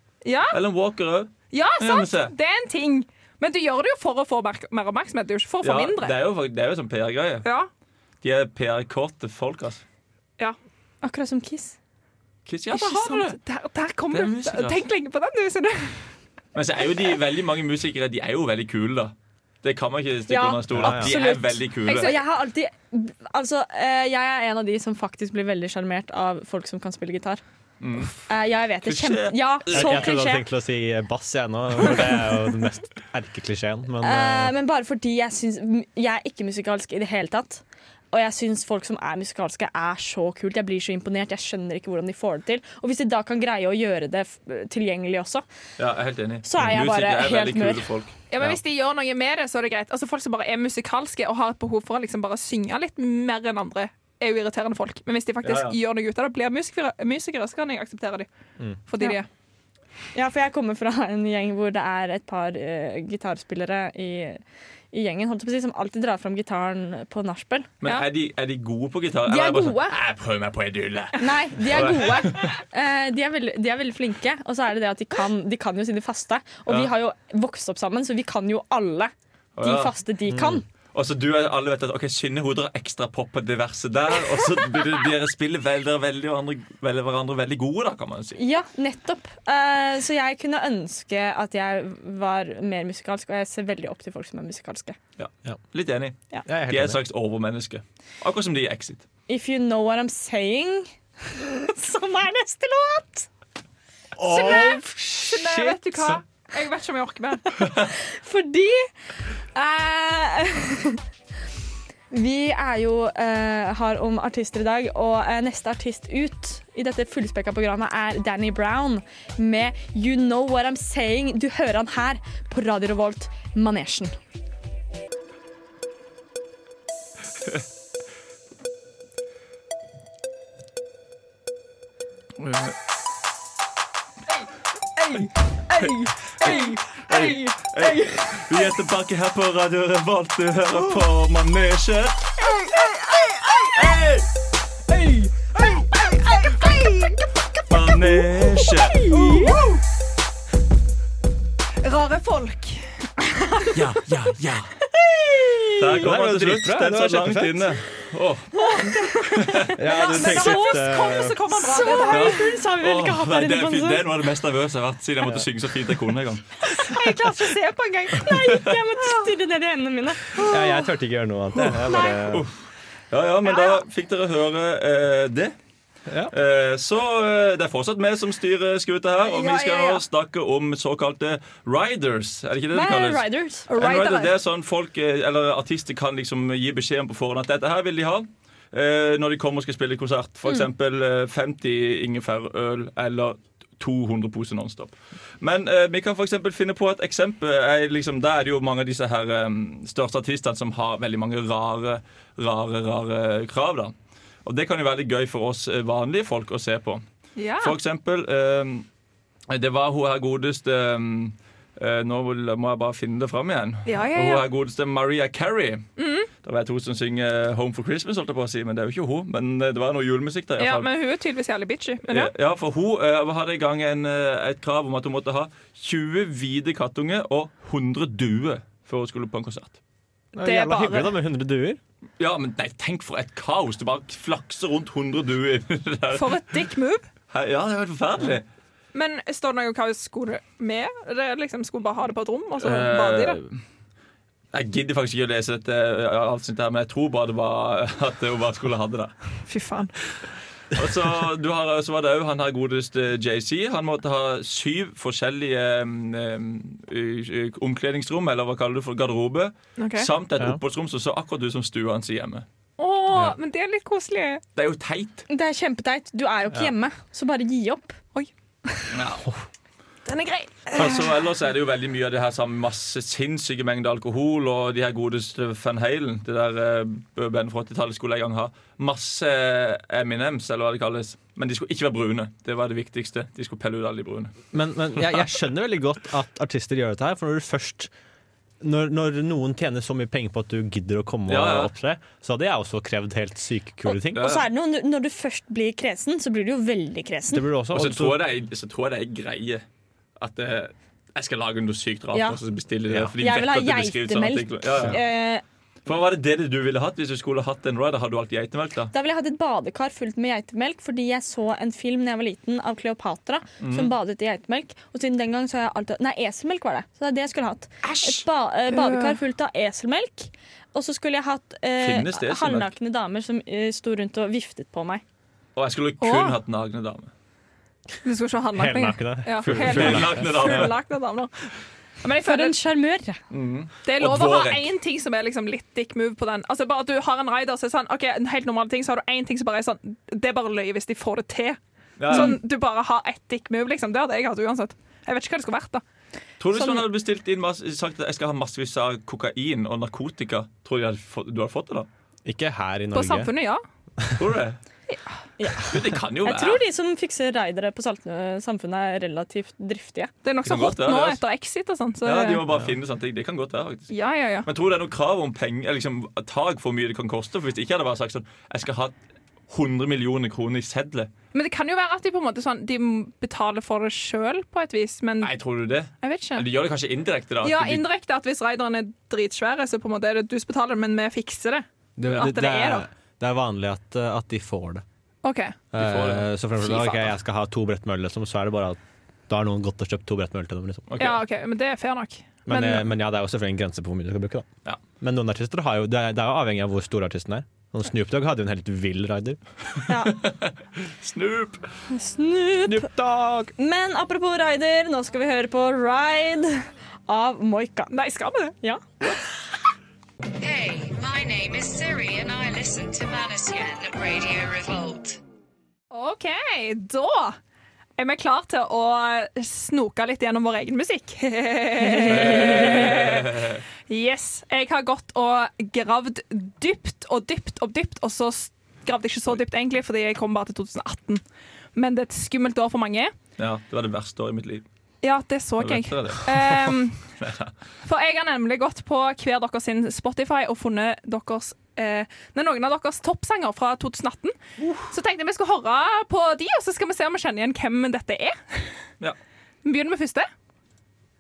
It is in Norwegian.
Ja, Ellen Walker òg. ja, Ja, men sant! se. Det er en ting. Men du gjør det jo for å få mer mer oppmerksomhet, det er jo ikke for å få Ja, det mindre. er jo, fakt- det er jo sånn PR-greie. Ja, De er PR-korte folk, altså. Akkurat som Kiss. Kiss, ja, da ikke har du det. sant. Der, der kom Det er du. musikk, altså. Tenk lenge på den, du. Synne. Men så er jo de veldig mange musikere De er jo veldig kule, da. Det kan man ikke stikke Ja, under en stol. at De er absolutt. veldig Og kule. jeg har alltid Altså, eh, jeg er en av de som faktisk blir veldig sjarmert av folk som kan spille gitar. Eh, ja, jeg vet det. Klisjé. Kjempe... Ja, Mm. Jeg, så Sånn jeg trodde han klisjé. tenkte å si bass, jeg nå. For det er jo den mest erkeklisjeen. Men Eh, eh, men bare fordi jeg syns Jeg er ikke musikalsk i det hele tatt. Og jeg syns folk som er musikalske, er så kult. Jeg blir så imponert. Jeg skjønner ikke hvordan de får det til. Og hvis de da kan greie å gjøre det f eh, tilgjengelig også, Ja, jeg er helt enig. Så er jeg bare musikere er helt veldig kule mør. folk. Ja, men Ja. Hvis de gjør noe med det, så er det greit. Altså Folk som bare er musikalske og har et behov for å liksom bare synge litt mer enn andre, er jo irriterende folk. Men hvis de faktisk Ja, ja. gjør noe ut av det, blir musikere, musikere så kan jeg akseptere dem. Mm. Fordi de Ja. er Ja, for jeg kommer fra en gjeng hvor det er et par eh, gitarspillere i, i gjengen holdt jeg på å si, som alltid drar fram gitaren på nachspiel. Men Ja. er de, er de gode på gitar? De Eller er bare gode. Sånn, jeg prøver meg på idylle. Nei, de er gode. Eh, de, er veldig, de er veldig flinke. Og så er det det at de kan, de kan jo sine faste. Og Ja. vi har jo vokst opp sammen, så vi kan jo alle Å, de ja. faste de kan. Og så du og alle vet at Ok, skinnehoder har ekstra pop på det verset der. Og så blir det- dere spiller veldig, veldig, hverandre, veldig, hverandre veldig gode, da, kan man si. Ja, nettopp. Eh, så jeg kunne ønske at jeg var mer musikalsk, og jeg ser veldig opp til folk som er musikalske. Litt enig. jeg er De er et helt enig. slags overmenneske. Akkurat som de i Exit. If you know what I'm saying, som er neste låt! Nei, vet du hva? Jeg vet ikke om jeg orker mer. Fordi eh, Vi er jo eh, har om artister i dag, og eh, neste artist ut i dette fullspekka programmet er Danny Brown med You Know What I'm Saying. Du hører han her på Radio Revolt Manesjen. Vi er tilbake her på Radio Revolt. Du hører på Manesje. Manesje. Rare folk. Ja, ja, ja. Der kom Det var han til slutt. dritbra. Den Det satt var langt kjempefett. inne. Åh, Ja, du tenkte Så litt, eh, kommer så kommer han bra. Så Det der. høy puls har vi vel åh, ikke hatt nei, her det, inne er på fint. en det er stund. noe av det mest nervøse jeg har vært siden jeg måtte synge så fint jeg kunne. en gang Jeg klarer ikke å se på engang. Jeg måtte stirre ned i øynene mine. ja, jeg turte ikke gjøre noe annet. jeg. Jeg bare, Ja, ja, men da fikk dere høre eh, det. Ja. Eh, så eh, det er fortsatt vi som styrer skuta her, og Ja, vi skal ja, ja. nå snakke om såkalte riders. Er det ikke det det kalles? Riders. En rider, det Right, er sånn folk, eh, eller Artister kan liksom gi beskjed om på forhånd at dette her vil de ha. eh, når de kommer og skal spille konsert. F.eks. Eh, 50 ingefærøl eller 200 poser Nonstop. Men eh, vi kan for eksempel finne på et eksempel. Er liksom, der er det jo mange av disse her eh, største artistene som har veldig mange rare, rare, rare krav. da. Og det kan jo være litt gøy for oss eh, vanlige folk å se på. ja. For eksempel eh, Det var hun her godeste eh, Nå vil- må jeg bare finne det fram igjen. Ja, ja, Hun ja. Mm. her godeste Maria Carey. Det var hun som synger eh, 'Home for Christmas', holdt jeg på å si, men det er jo ikke hun. Men eh, det var noe julemusikk der. i hvert ja, fall. men hun er tydeligvis jævlig bitchy. Men ja. Ja, ja, for hun eh, hadde i gang en, eh, et krav om at hun måtte ha 20 hvite kattunger og 100 duer før hun skulle på en konsert. Det Det er er jævla hyggelig bare- da, med 100 duer. Ja, men nei, tenk for et kaos! Det bare flakser rundt 100 duer. inni det der. For et dick move. ja, det er helt forferdelig. Men står det noe om hva hun skulle med? Det er liksom, skulle hun bare ha det på et rom, og så bade i det? Eh, Jeg gidder faktisk ikke å lese dette, eh, avsnittet her, men jeg tror bare det var at hun bare skulle ha det der. Fy faen. Og så, du har, så var det òg han her godeste JC. Han måtte ha syv forskjellige em, em, ø- ø- omkledningsrom, eller hva kaller du det for garderobe, Ok. samt et Ja. oppholdsrom som så akkurat ut som stua hans hjemme. Å, men det er litt koselig. Det er jo teit. Det er kjempeteit. Du er jo ikke hjemme, så bare gi opp. Ja. Den er grei. Altså, ellers er det jo veldig mye av det her sammen med masse sinnssyke mengder alkohol og de her godeste Van Halen. Det der eh, bandet fra 80-tallet skulle jeg en gang ha. Masse eh, M&M's, eller hva det kalles. Men de skulle ikke være brune. Det var det viktigste. De skulle pelle ut alle de brune. Men, men jeg, jeg skjønner veldig godt at artister gjør dette her, for når du først når, når noen tjener så mye penger på at du gidder å komme Ja, ja. og opptre, så hadde jeg også krevd helt syke kule ting. Ja. Og så er det noe, når du først blir kresen, så blir du jo veldig kresen. Det burde du også, Og så også tror jeg det er, så tror jeg det er greie at eh, jeg skal lage noe sykt rart, Ja. og så bestille det. Ja. For de Jeg vet vil ha at det blir skrevet sånn geitemelk. artikler. Ja, ja. Eh, Hva var det det du ville hatt hvis du skulle hatt en rider? Hadde du hatt geitemelk, da? Da ville jeg hatt et badekar fullt med geitemelk fordi jeg så en film da jeg var liten av Kleopatra Mhm. som badet i geitemelk. Og siden den gang så har jeg alltid Nei, eselmelk var det. Så det er det jeg skulle hatt. Et ba eh, badekar fullt av eselmelk. Og så skulle jeg hatt Finnes det eh, eselmelk? halvnakne damer som eh, sto rundt og viftet på meg. Og jeg skulle kun Åh. hatt nagne dame. Du skal ikke ha handlakning. Helnakne. Ja, Full- hele- full- Nagne dame. Fullakne damer. Men jeg føler sjarmør. det er lov Og å ha Dvorek. én ting som er liksom litt dick move på den. Altså Bare at du har en rider som er sånn Ok, en helt normal ting, så har du én ting som bare er sånn Det er bare løye hvis de får det til. Ja. Sånn, Du bare har ett dick move, liksom. Det hadde jeg hatt uansett. Jeg vet ikke hva det skulle vært, da. Tror du hvis Sånn- noen hadde bestilt inn masse, sagt at jeg skal ha massevis av kokain og narkotika, tror du jeg hadde fått, du hadde fått det da? Ikke her i På Norge. samfunnet, ja. Tror du det? Men det kan jo Jeg være. tror de som fikser raidere på Saltnø samfunnet, er relativt driftige. Det er nokså Det kan godt hot være, nå det, altså. etter Exit og sånn. Så Ja, De må bare finne sånne ting. Det kan godt være, faktisk. ja, ja, ja. Men tror du det er noe krav om penger, eller liksom tak for hvor mye det kan koste? For Hvis det ikke hadde vært sagt sånn Jeg skal ha 100 millioner kroner i sedler. Men det kan jo være at de på en måte sånn De betaler for det sjøl, på et vis. Men Nei, tror du det? jeg vet Eller ikke. de gjør det kanskje indirekte, da. at Ja, de- indirekte at hvis raideren er dritsvære, så på en måte er det du som betaler, men vi fikser det. At det er, da. det er vanlig at, uh, at de får det. OK. Eh, får det. Så for eksempel, Fy ok, faen. jeg skal ha to brett med øl, liksom, så er det bare at da har noen gått og kjøpt to brett med øl til dem. Liksom. Ok. Ja, ok, Men det er fair nok. Men, Men- eh, men ja, det er jo selvfølgelig en grense på hvor mye du skal bruke. Da. Ja. Men noen artister har jo, det er, det er jo avhengig av hvor stor artisten er. Sånn Snoop Dogg hadde jo en helt vill rider. Snoop! Snup! Snoop Dogg! Men apropos raider, nå skal vi høre på Ride av Moika. Nei, skal vi det? Ja. Hey, my name is Siri and I listen to Manasian at Radio Revolt. OK, da er vi klar til å snoke litt gjennom vår egen musikk. yes. Jeg har gått og gravd dypt og dypt og dypt, og så s- gravde jeg ikke så dypt egentlig, fordi jeg kom bare til 2018. Men det er et skummelt år for mange. Ja, det var det verste året i mitt liv. Ja, det så Da ikke jeg. vet dere det. Ehm, for jeg har nemlig gått på hver deres sin Spotify og funnet deres eh, nei, noen av deres toppsanger fra 2018. Så tenkte jeg vi skulle høre på de, og så skal vi se om vi kjenner igjen hvem dette er. Ja. Vi begynner med første.